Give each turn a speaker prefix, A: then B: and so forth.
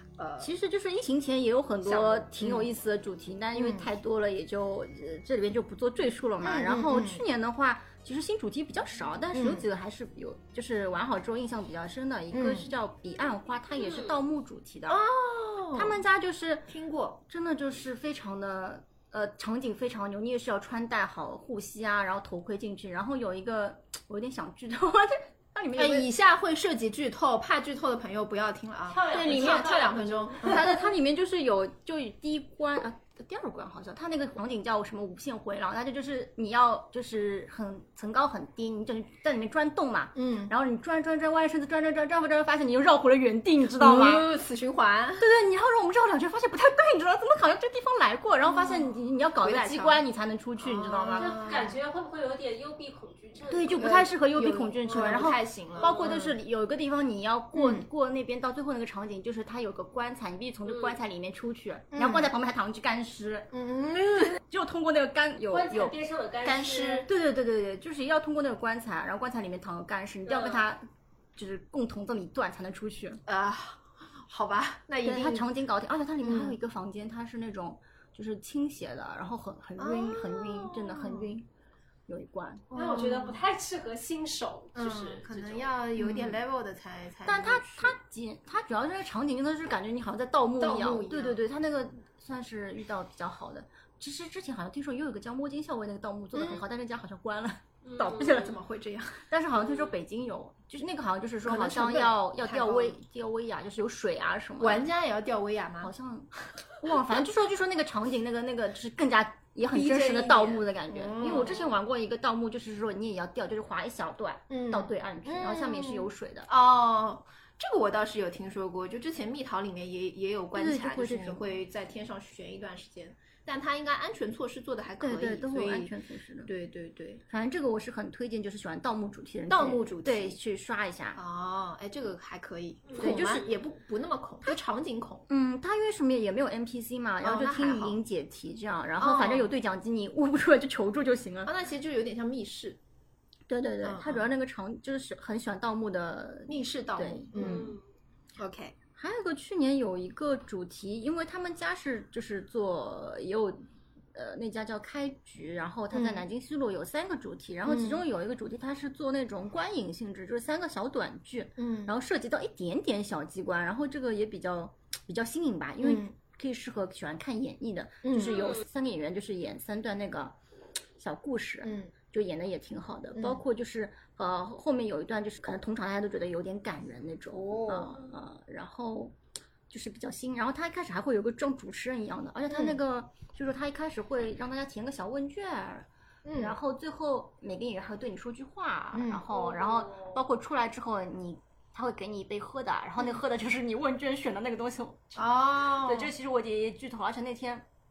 A: 呃，
B: 其实就是疫情前也有很
A: 项
B: 多
A: 目
B: 挺有意思的主题，但因为
A: 嗯
B: 太多了，也就呃这里边就不做赘述了嘛。
A: 嗯
B: 然后
A: 嗯嗯
B: 去年的话，其实新主题比较少，但是有
A: 嗯
B: 几个还是有，就是玩好之后印象比较深的，一个
A: 嗯
B: 是叫彼岸花，它也是盗墓主题的。
A: 哦
B: 他们家就是
A: 听过，
B: 真的就是非常的呃场景非常牛，你也是要穿戴好护膝啊，然后头盔进去，然后有一个我有点想剧透， 那里面
A: 呃，
B: 有一个
A: 以下会涉及剧透，怕剧透的朋友不要听了啊。
C: 跳两分钟
A: 对，里面跳两分钟。
B: 它的它里面就是有，就第一关啊，第二关好像它那个场景叫什么无限回廊，它就就是你要就是很层高很低，你就是在里面钻洞嘛，
A: 嗯，
B: 然后你转转转，弯着身子转转转，转吧转吧，发现你又绕回了原地，你知道吗？
A: 嗯死循环。
B: 对对，你要让我们绕两圈，发现不太对，你知道怎么好像这地方来过，然后发现你你要搞一个机关你才能出去，你知道
A: 啊嗯
B: 吗？
C: 就感觉会不会有点幽闭恐惧症？
B: 对，就不太适合幽闭
A: 有
B: 恐惧症，
A: 嗯
B: 然
A: 不
B: 后
A: 太行了
B: 包括就是有一个地方你要过、过那边到最后那个场景，就是它有个棺材，你必须从这个棺材里面出去，然后棺材旁边还躺着干尸，
A: 嗯，
B: 只有通过那个干有
C: 棺材
B: 有。
C: 边上的
A: 干
C: 干
A: 尸
C: 尸，
B: 对对对对对，就是要通过那个棺材，然后棺材里面躺个干尸，你一定要跟他就是共同这么一段才能出去。
A: 啊，好吧，那一
B: 对，它
A: 定
B: 场景搞定，而且它里面还有一个房间，它是那种就是倾斜的，然后很很晕，很晕，真的很晕，有一关。
C: 那我觉得不太适合新手，就是
A: 嗯，可
C: 这
A: 能
C: 种
A: 要有点 level 的才才。
B: 但它它几它主要是那个场景，真的是感觉你好像在盗墓
A: 盗
B: 一样
A: 墓一。
B: 对
A: 样
B: 对对，它那个算是遇到比较好的。其实之前好像听说也有一个叫摸金校尉那个盗墓做的很
A: 嗯
B: 好，但那家好像关了，倒闭了。
A: 怎么会这样？
B: 但是好像听说北京有，就是那个好像就是说
A: 可能
B: 好像
A: 成本
B: 要要
A: 太
B: 吊
A: 高
B: 威
A: 了
B: 吊威亚，就是有水啊什么的。
A: 玩家也要吊威亚
B: 好
A: 吗？
B: 像忘了，反正就说就说那个场景，那个那个就是更加也很
A: 逼
B: 真
A: 真
B: 实
A: 一
B: 的
A: 点
B: 盗墓的感觉。
A: 嗯
B: 因为我之前玩过一个盗墓，就是说你也要掉，就是划一小段、
A: 嗯
B: 到对岸去，然后下面也是有水的。
A: 哦。这个我倒是有听说过，就之前蜜桃里面也也有关
B: 对对
A: 卡，
B: 就会
A: 就是
B: 这
A: 你
B: 种
A: 会在天上悬一段时间，但它应该安全措施做的还可以，
B: 对对，都会
A: 所
B: 有
A: 以
B: 安全措施的。
A: 对对对，
B: 反正这个我是很推荐，就是喜欢盗墓主题的人可以，
A: 盗墓主题
B: 对去刷一下。
A: 哦，哎，这个还可以，
B: 对
A: 恐
B: 就
A: 吗
B: 是
A: 也不不那么恐，就场景恐。
B: 嗯，他因为什么也没有 NPC 嘛，然后
A: 哦
B: 就
A: 那还
B: 听语
A: 好
B: 音解题这样，然后反正
A: 哦
B: 有对讲机，你悟不出来就求助就行
A: 啊，
B: 了。
A: 那其实就有点像密室，
B: 对对对
A: 嗯，
B: 他主要那个场就是很喜欢盗墓的。
A: 密室盗墓
B: 对。
A: 嗯
C: 嗯，
A: ，OK，
B: 还有一个去年有一个主题，因为他们家是就是做也有。呃，那家叫开局，然后他在
A: 嗯
B: 南京西路有三个主题，然后其中有一个主题它是做那种观影性质，就是三个小短剧，
A: 嗯，
B: 然后涉及到一点点小机关，然后这个也比较比较新颖吧，因为
A: 嗯
B: 可以适合喜欢看演绎的，
A: 嗯
B: 就是有三个演员就是演三段那个小故事，
A: 嗯
B: 就演的也挺好的，
A: 嗯
B: 包括就是呃后面有一段就是可能同场大家都觉得有点感人那种，
A: 哦
B: 呃呃，然后就是比较新，然后他一开始还会有个像主持人一样的，而且他那
A: 嗯
B: 个、就是他一开始会让大家填个小问卷，
A: 嗯，
B: 然后最后每个演员还会对你说句话，啊
A: 嗯
B: 然后然后包括出来之后你他会给你一杯喝的，然后那喝的就是你问卷选的那个东西。
A: 嗯哦，
B: 对，这个其实我也剧透，而且那天